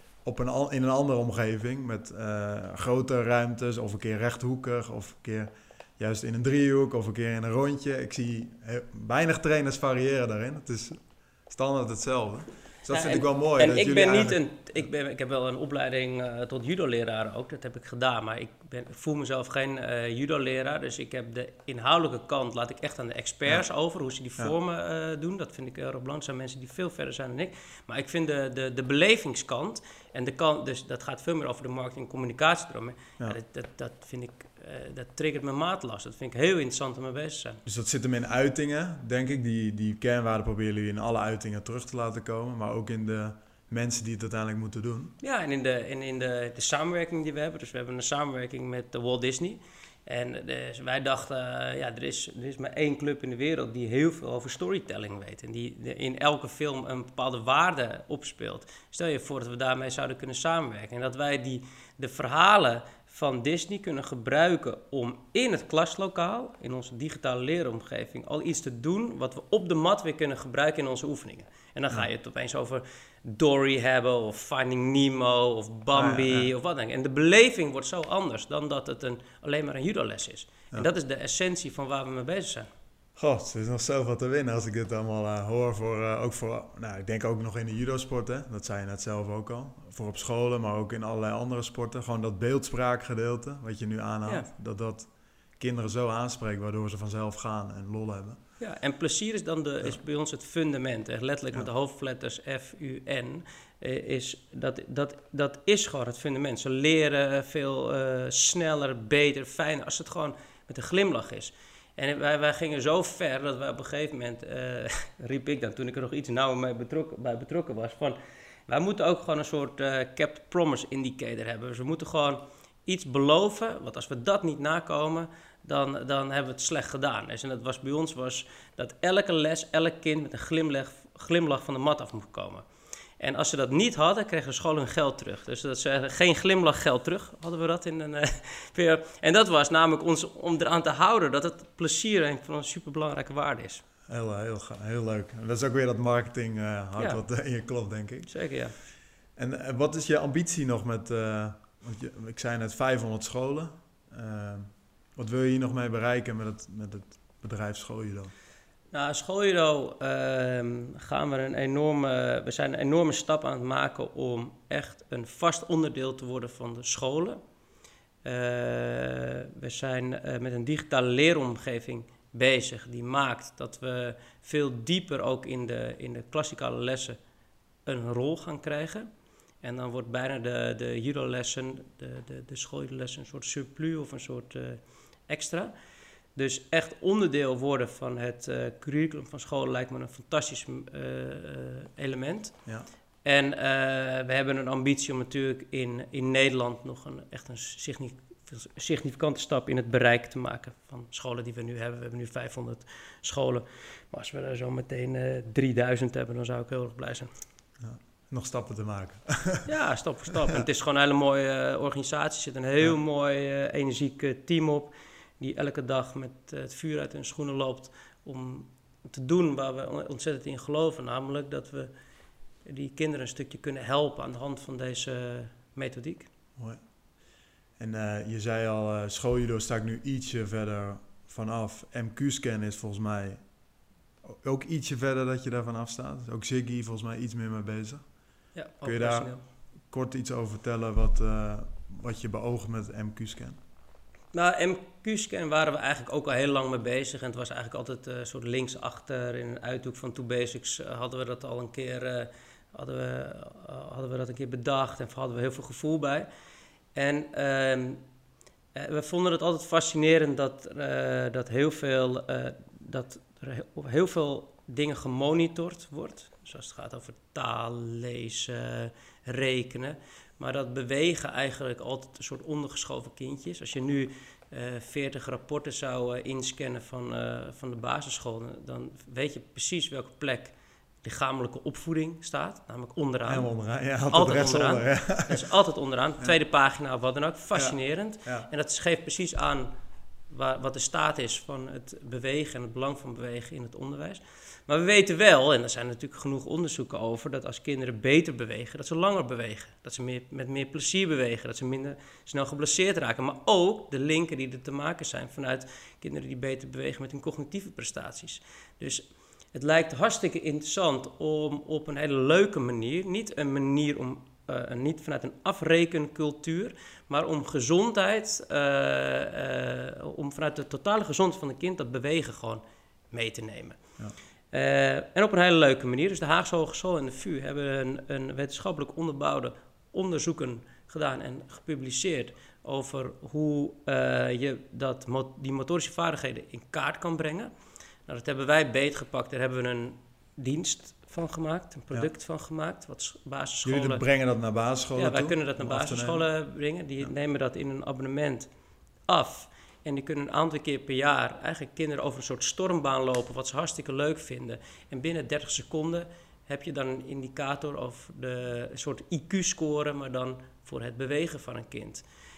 op een, in een andere omgeving met uh, grote ruimtes of een keer rechthoekig of een keer juist in een driehoek of een keer in een rondje. Ik zie weinig trainers variëren daarin. Het is standaard hetzelfde. Dat Ja, vind en- ik wel mooi. En dat ik ben niet een. Ik, ben, ik heb wel een opleiding eh, tot judo-leraar ook, dat heb ik gedaan. Maar ik, ben, ik voel mezelf geen eh judo-leraar. Dus ik heb de inhoudelijke kant, laat ik echt aan de experts over, hoe ze die vormen eh, doen. Dat vind ik heel erg belangrijk. zijn mensen die veel verder zijn dan ik. Maar ik vind de, de, de belevingskant, en de kant, dus dat gaat veel meer over de marketing en communicatie eromheen. Ja. Ja, dat, dat, dat vind ik, dat triggert mijn maatlas. Dat vind ik heel interessant om mee bezig te zijn. Dus dat zit hem in uitingen, denk ik. Die, die kernwaarden proberen jullie in alle uitingen terug te laten komen. Maar ook in de mensen die het uiteindelijk moeten doen. Ja, en in, de, en in de, de samenwerking die we hebben. Dus we hebben een samenwerking met de Walt Disney. En dus wij dachten, eh, ja, er is, er is maar één club in de wereld die heel veel over storytelling weet. En die in elke film een bepaalde waarde opspeelt. Stel je voor dat we daarmee zouden kunnen samenwerken. En dat wij die, de verhalen van Disney kunnen gebruiken om in het klaslokaal, in onze digitale leeromgeving, al iets te doen wat we op de mat weer kunnen gebruiken in onze oefeningen. En dan ga je het opeens over Dory hebben, of Finding Nemo, of Bambi, Ah, ja, ja. of wat dan ook. En de beleving wordt zo anders dan dat het een, alleen maar een judo-les is. En dat is de essentie van waar we mee bezig zijn. God, er is nog zoveel te winnen als ik dit allemaal eh, hoor. Voor, eh, ook voor, nou, ik denk ook nog in de judo-sport, hè. dat zei je net zelf ook al. Voor op scholen, maar ook in allerlei andere sporten. Gewoon dat beeldspraakgedeelte, wat je nu aanhaalt. Ja. Dat dat kinderen zo aanspreekt, waardoor ze vanzelf gaan en lol hebben. Ja, en plezier is dan de, is bij ons het fundament. Echt letterlijk Ja. met de hoofdletters F, U, N. eh, Is, dat, dat, dat is gewoon het fundament. Ze leren veel sneller, beter, fijner als het gewoon met een glimlach is. En wij, wij gingen zo ver dat wij op een gegeven moment, eh, riep ik dan, toen ik er nog iets nauwer mee betrokken, bij betrokken was, van wij moeten ook gewoon een soort eh kept promise indicator hebben. Dus we moeten gewoon iets beloven, want als we dat niet nakomen, dan, dan hebben we het slecht gedaan. Dus en dat was bij ons was dat elke les, elk kind met een glimlach, glimlach van de mat af moest komen. En als ze dat niet hadden, kregen de school hun geld terug. Dus dat ze geen glimlach geld terug, hadden we dat in een eh, periode. En dat was namelijk ons om eraan te houden dat het plezier een van een superbelangrijke waarde is. Heel, eh, heel, heel leuk. En dat is ook weer dat marketing eh hart Ja. wat in je klopt, denk ik. Zeker, ja. En wat is je ambitie nog met, want je, ik zei net 500 scholen. Wat wil je hier nog mee bereiken met het, met het bedrijf Schooljudo? Nou, schooljudo ehm gaan we een enorme, we zijn een enorme stap aan het maken om echt een vast onderdeel te worden van de scholen. Eh, we zijn eh, met een digitale leeromgeving bezig die maakt dat we veel dieper ook in de, in de klassikale lessen een rol gaan krijgen. En dan wordt bijna de, de judo-lessen, de, de, de schooljudo-lessen, een soort surplus of een soort eh, extra. Dus echt onderdeel worden van het eh, curriculum van school lijkt me een fantastisch eh, eh, element. Ja. En we hebben een ambitie om natuurlijk in, in Nederland nog een, echt een signif- significante stap in het bereik te maken van scholen die we nu hebben. We hebben nu 500 scholen. Maar als we er zo meteen eh 3000 hebben, dan zou ik heel erg blij zijn. Nog stappen te maken. Ja, stap voor stap. En het is gewoon een hele mooie organisatie. Er zit een heel Ja. mooi, eh, energiek team op. Die elke dag met eh, het vuur uit hun schoenen loopt. Om te doen waar we on- ontzettend in geloven. Namelijk dat we die kinderen een stukje kunnen helpen aan de hand van deze methodiek. Mooi. En eh, je zei al, eh schooljudo sta ik nu ietsje verder vanaf. MQ-scan is volgens mij ook ietsje verder dat je daarvan afstaat. Ook Ziggy volgens mij iets meer mee bezig. Ja, Kun je daar-. Kort iets over vertellen wat, wat je beoogt met MQ-scan. Nou, MQ-scan waren we eigenlijk ook al heel lang mee bezig. En het was eigenlijk altijd een soort linksachter in een uithoek van Two Basics. eh, hadden we dat al een keer, eh, hadden we, eh, hadden we dat een keer bedacht en hadden we heel veel gevoel bij. En ehm, eh, we vonden het altijd fascinerend dat, dat, heel veel, dat er heel, veel dingen gemonitord wordt. Dus als het gaat over taal, lezen, rekenen. Maar dat bewegen eigenlijk altijd een soort ondergeschoven kindjes. Als je nu 40 rapporten zou eh, inscannen van, eh, van de basisschool, dan weet je precies welke plek lichamelijke opvoeding staat. Namelijk onderaan. Helemaal onderaan. Ja, altijd, onderaan. Ja. Dat is altijd onderaan. Tweede pagina of wat dan ook. Fascinerend. Ja. En dat geeft precies aan waar, wat de staat is van het bewegen en het belang van bewegen in het onderwijs. Maar we weten wel, en er zijn natuurlijk genoeg onderzoeken over, dat als kinderen beter bewegen, dat ze langer bewegen. Dat ze meer, met meer plezier bewegen, dat ze minder snel geblesseerd raken. Maar ook de linken die er te maken zijn vanuit kinderen die beter bewegen met hun cognitieve prestaties. Dus het lijkt hartstikke interessant om op een hele leuke manier, niet een manier om, uh, niet vanuit een afrekencultuur, maar om gezondheid, uh, uh, om vanuit de totale gezondheid van het kind dat bewegen gewoon mee te nemen. Ja. En op een hele leuke manier. Dus de Haagse Hogeschool en de VU hebben een, een wetenschappelijk onderbouwde onderzoeken gedaan en gepubliceerd over hoe je dat, die motorische vaardigheden in kaart kan brengen. Nou, dat hebben wij beetgepakt. Daar hebben we een dienst van gemaakt, een product van gemaakt. Wat basisscholen... Jullie brengen dat naar basisscholen Ja, wij kunnen dat naar basisscholen brengen. Die nemen dat in een abonnement af. En die kunnen een aantal keer per jaar eigenlijk kinderen over een soort stormbaan lopen, wat ze hartstikke leuk vinden. En binnen 30 seconden heb je dan een indicator of de een soort IQ-score, maar dan voor het bewegen van een kind.